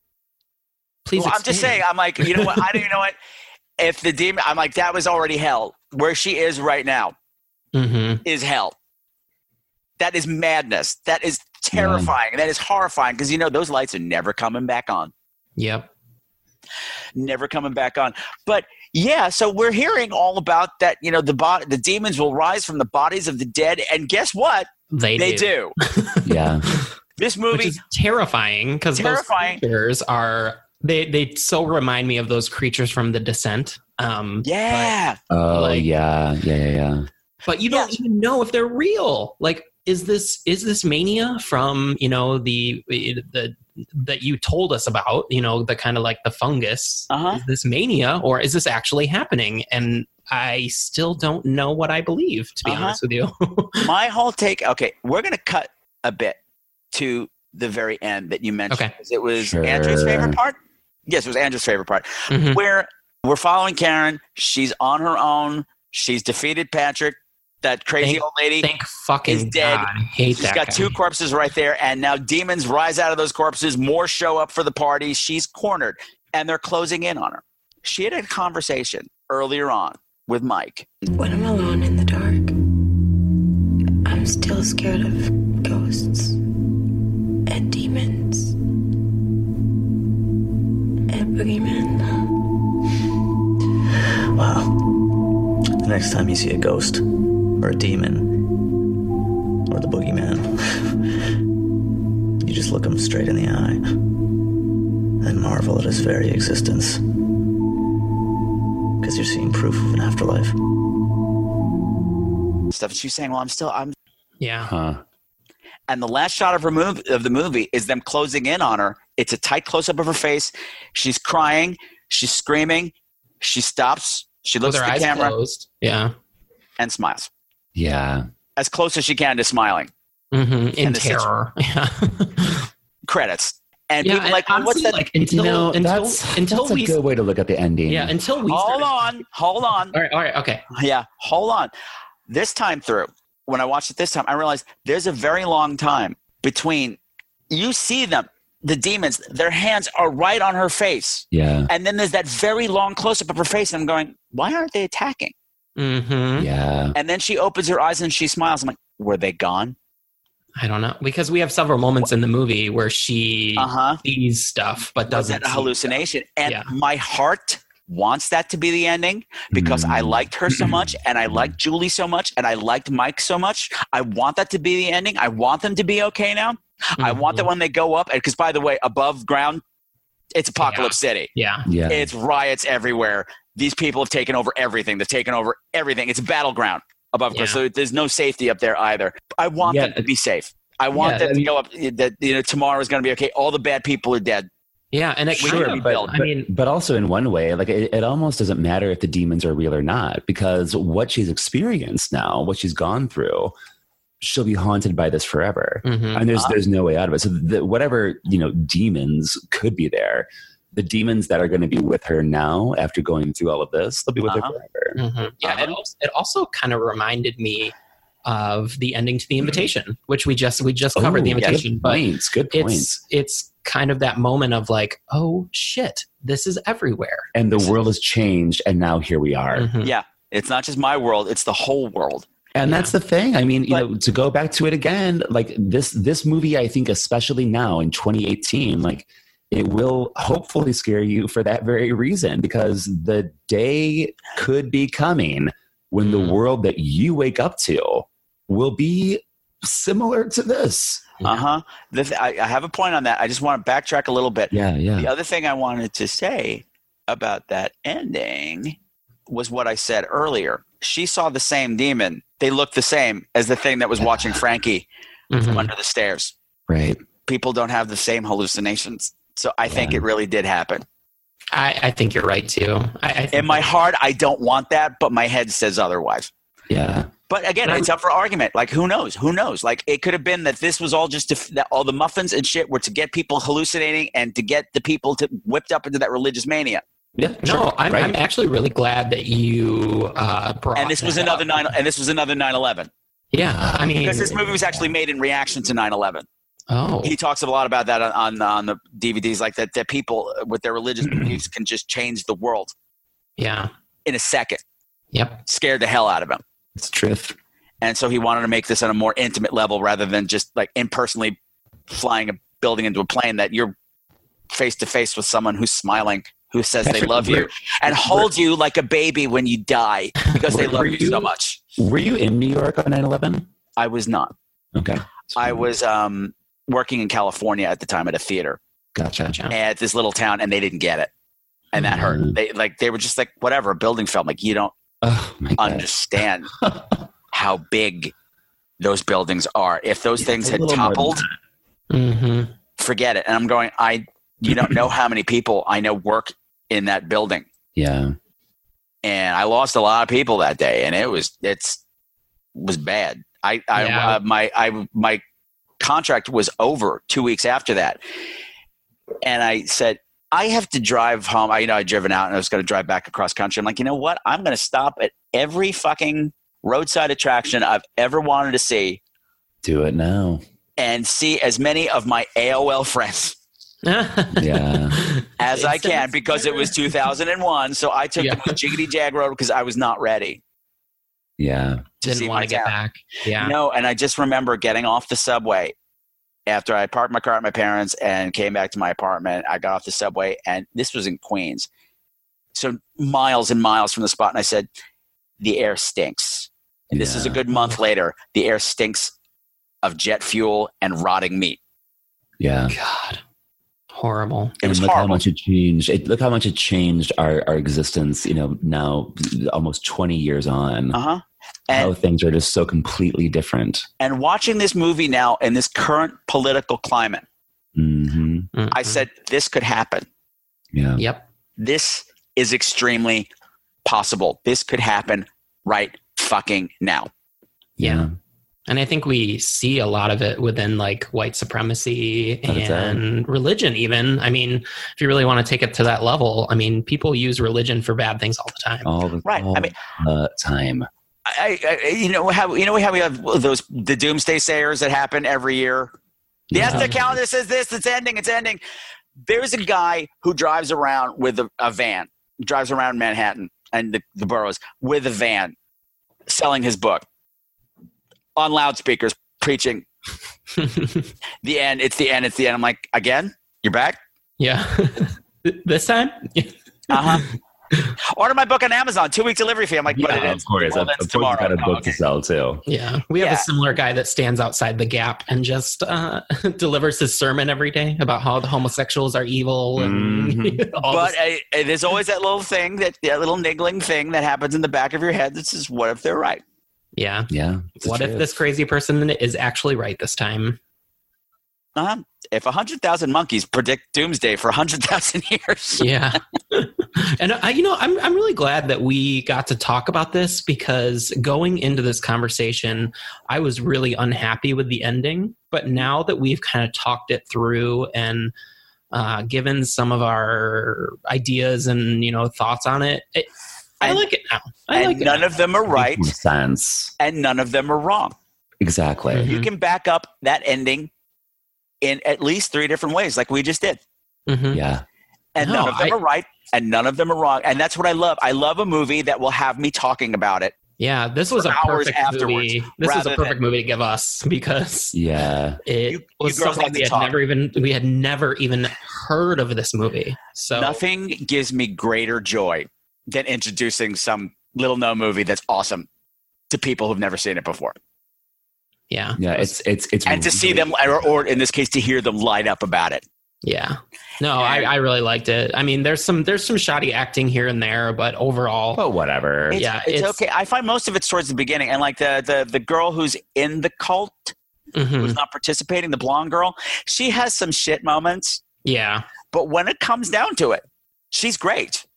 Please. Well, I'm just saying. uh, I'm like, you know what? I don't even know what. If the demon, I'm like, that was already hell. Where she is right now hmm is hell. That is madness. That is terrifying. That is horrifying because you know those lights are never coming back on. Yep. Never coming back on. But yeah, so we're hearing all about that. You know, the bo- the demons will rise from the bodies of the dead, and guess what? They do. do. Yeah. This movie Which is terrifying because those Terrifying. creatures are they they so remind me of those creatures from The Descent. Um, yeah. Oh Like- yeah. Yeah. Yeah. Yeah. but you don't even know if they're real like is this is this mania from you know the the that you told us about you know the kind of like the fungus uh-huh. is this mania or is this actually happening and i still don't know what i believe to be Uh-huh. honest with you my whole take okay we're gonna cut a bit to the very end that you mentioned Okay. 'cause it was andrew's favorite Sure. part yes it was andrew's favorite part Mhm. where we're following karen she's on her own she's defeated patrick that crazy Thank- old lady thank fucking is dead. God. I hate She's that got guy. two corpses right there, and now demons rise out of those corpses. More show up for the party. She's cornered, and they're closing in on her. She had a conversation earlier on with Mike. When I'm alone in the dark, I'm still scared of ghosts and demons and boogeymen. Wow. The next time you see a ghost, or a demon, or the boogeyman, you just look him straight in the eye and marvel at his very existence. Because you're seeing proof of an afterlife. Stuff. She's saying, "Well, I'm still I'm." Yeah. Huh. And the last shot of her mov- of the movie is them closing in on her. It's a tight close up of her face. She's crying. She's screaming. She stops. She looks With her at eyes the camera closed. Yeah. and smiles Yeah. as close as she can to smiling. Mm-hmm. In And the situ- terror. yeah. Credits. And Yeah, people and like, well, what's honestly, that? like, until- you know, until- that's, until that's we- a good way to look at the ending. Yeah. Until we. hold started- on, hold on. All right. All right. Okay. Yeah, hold on. This time through, when I watched it this time, I realized there's a very long time between you see them, the demons, their hands are right on her face. Yeah. And then there's that very long close up of her face, and I'm going, why aren't they attacking? Mm-hmm. Yeah. And then she opens her eyes and she smiles. I'm like, were they gone? I don't know because we have several moments in the movie where she Uh-huh. sees stuff but Was doesn't. that a see- hallucination? And Yeah. my heart wants that to be the ending because I liked her so much and I liked Julie so much and I liked Mike so much. I want that to be the ending. I want them to be okay now. I want that when they go up, because by the way, above ground, it's Apocalypse City. Yeah. Yeah. It's riots everywhere. These people have taken over everything. They've taken over everything. It's a battleground above ground. Yeah. So there's no safety up there either. I want Yeah. them to be safe. I want Yeah, them I to mean- go up. That you know, tomorrow is going to be okay. All the bad people are dead. Yeah. And it Sure, kind of, but- I mean, but also in one way like it, it almost doesn't matter if the demons are real or not because what she's experienced now what she's gone through she'll be haunted by this forever Mhm. and there's there's no way out of it so the, whatever you know demons could be there the demons that are going to be with her now after going through all of this they'll be with Uh-huh. her forever Mhm. Yeah, it also, it also kind of reminded me of the ending to the invitation, which we just we just covered the Oh, yeah, good invitation, but points, good it's points it's kind of that moment of like, oh shit, this is everywhere. and the world has changed and now here we are Mhm. Yeah. It's not just my world, it's the whole world. And that's the thing. I mean, you know, to go back to it again, like this this movie, I think especially now in 2018, like it will hopefully scare you for that very reason because the day could be coming when the world that you wake up to will be similar to this. Uh huh. Th- I, I have a point on that. I just want to backtrack a little bit. Yeah, yeah. The other thing I wanted to say about that ending was what I said earlier. She saw the same demon. They looked the same as the thing that was watching Frankie from Mhm. under the stairs. Right. People don't have the same hallucinations. So I think Yeah. it really did happen. I, I think you're right too. I, I think In my heart, I don't want that, but my head says otherwise. Yeah. But again, And it's up for argument. Like, who knows? Who knows? Like, it could have been that this was all just to, f- that all the muffins and shit were to get people hallucinating and to get the people to whipped up into that religious mania. Yeah. no, sure, I'm, right. I'm actually really glad that you uh, brought. and this was that another up. nine. And this was another nine eleven. Yeah, I mean, Because this movie was actually made in reaction to nine eleven. oh, He talks a lot about that on on, on the DVDs, like that that people with their religious beliefs can just change the world yeah, in a second. yep, Scared the hell out of him. It's truth. And so he wanted to make this on a more intimate level rather than just like impersonally flying a building into a plane that you're face to face with someone who's smiling, who says they love you and holds you like a baby when you die because they Were- love were you, you- so much. Were you in New York on 9-11? I was not. Okay. I was um, working in California at the time at a theater Gotcha. gotcha. at this little town and they didn't get it. And that hurt. Mhm. They like they were just like, whatever, a building fell. I'm Like you don't Oh my god. understand how big those buildings are. If those things a had little more than toppled, Mm-hmm. forget it. And I'm going, I you don't know how many people I know work in that building. Yeah. And I lost a lot of people that day and it was it's was bad. I I Yeah. uh, my I my contract was over 2 weeks after that. And I said I have to drive home. I you know I'd driven out and I was going to drive back across country. I'm like, "You know what? I'm going to stop at every fucking roadside attraction I've ever wanted to see Do it now. and see as many of my AOL friends Yeah. as I can because it was 2001. So I took the jiggity jag road because I was not ready. Yeah. Didn't want to get back. Yeah. No, and I just remember getting off the subway after I parked my car at my parents and came back to my apartment. I got off the subway, and this was in Queens. So miles and miles from the spot. And I said, The air stinks. And this is a good month later. The air stinks of jet fuel and rotting meat. Yeah. Horrible. It was and look horrible. how much it changed. It, look how much it changed our, our existence, you know, now almost 20 years on. Uh huh. how things are just so completely different. And watching this movie now in this current political climate, hmm I said, This could happen. Yeah. Mm-hmm. Yep. This is extremely possible. This could happen right fucking now. Yeah. And I think we see a lot of it within like white supremacy That's right. and religion, even. I mean, if you really want to take it to that level, I mean, people use religion for bad things all the time. All the, Right, I all mean- the time. I, I you know how you know how we have those the doomsday sayers that happen every year. Yes, the calendar says this. It's ending. It's ending. There's a guy who drives around with a, a van, drives around Manhattan and the, the boroughs with a van, selling his book on loudspeakers, preaching the end. It's the end. It's the end. I'm like, again, you're back. Yeah. this time? Uh huh. Order my book on Amazon. Two week delivery fee. I'm like, but it Yeah, ends. of course. Well, Of- that's of course, tomorrow. you got a Oh, book to sell too. Yeah. We have Yeah. a similar guy that stands outside the gap and just uh, delivers his sermon every day about how the homosexuals are evil and all but this- I, I- there's always that little thing that that little niggling thing that happens in the back of your head that says, "What if they're right?" Yeah. Yeah. What if this crazy person is actually right this time? Uh-huh. If hundred thousand monkeys predict doomsday for hundred thousand years, yeah and I, you know I'm, I'm really glad that we got to talk about this because going into this conversation i was really unhappy with the ending but now that we've kind of talked it through and uh, given some of our ideas and you know thoughts on it, it i like it now i and like it none now. of them are right, Makes more sense. and none of them are wrong. Exactly. Mm-hmm. You can back up that ending in at least three different ways, like we just did, Mm-hmm. Yeah. and No, none of them I- are right, and none of them are wrong, and that's what I love. I love a movie that will have me talking about it. yeah this was a For hours perfect afterwards, movie this was rather a perfect movie to give us because Yeah. it was girls something like to we had talk. never even we had never even heard of this movie so Nothing gives me greater joy than introducing some little known movie that's awesome to people who've never seen it before. yeah Yeah. It's it's it's And to see them, Mm-hmm. or, or in this case, to hear them light up about it. Yeah. No, I, I really liked it. I mean, there's some there's some shoddy acting here and there, but overall, But whatever. It's, Yeah, it's, it's- okay. I find most of it's towards the beginning, and like the the the girl who's in the cult, who's mhm. not participating, the blonde girl, she has some shit moments, yeah, but when it comes down to it, she's great.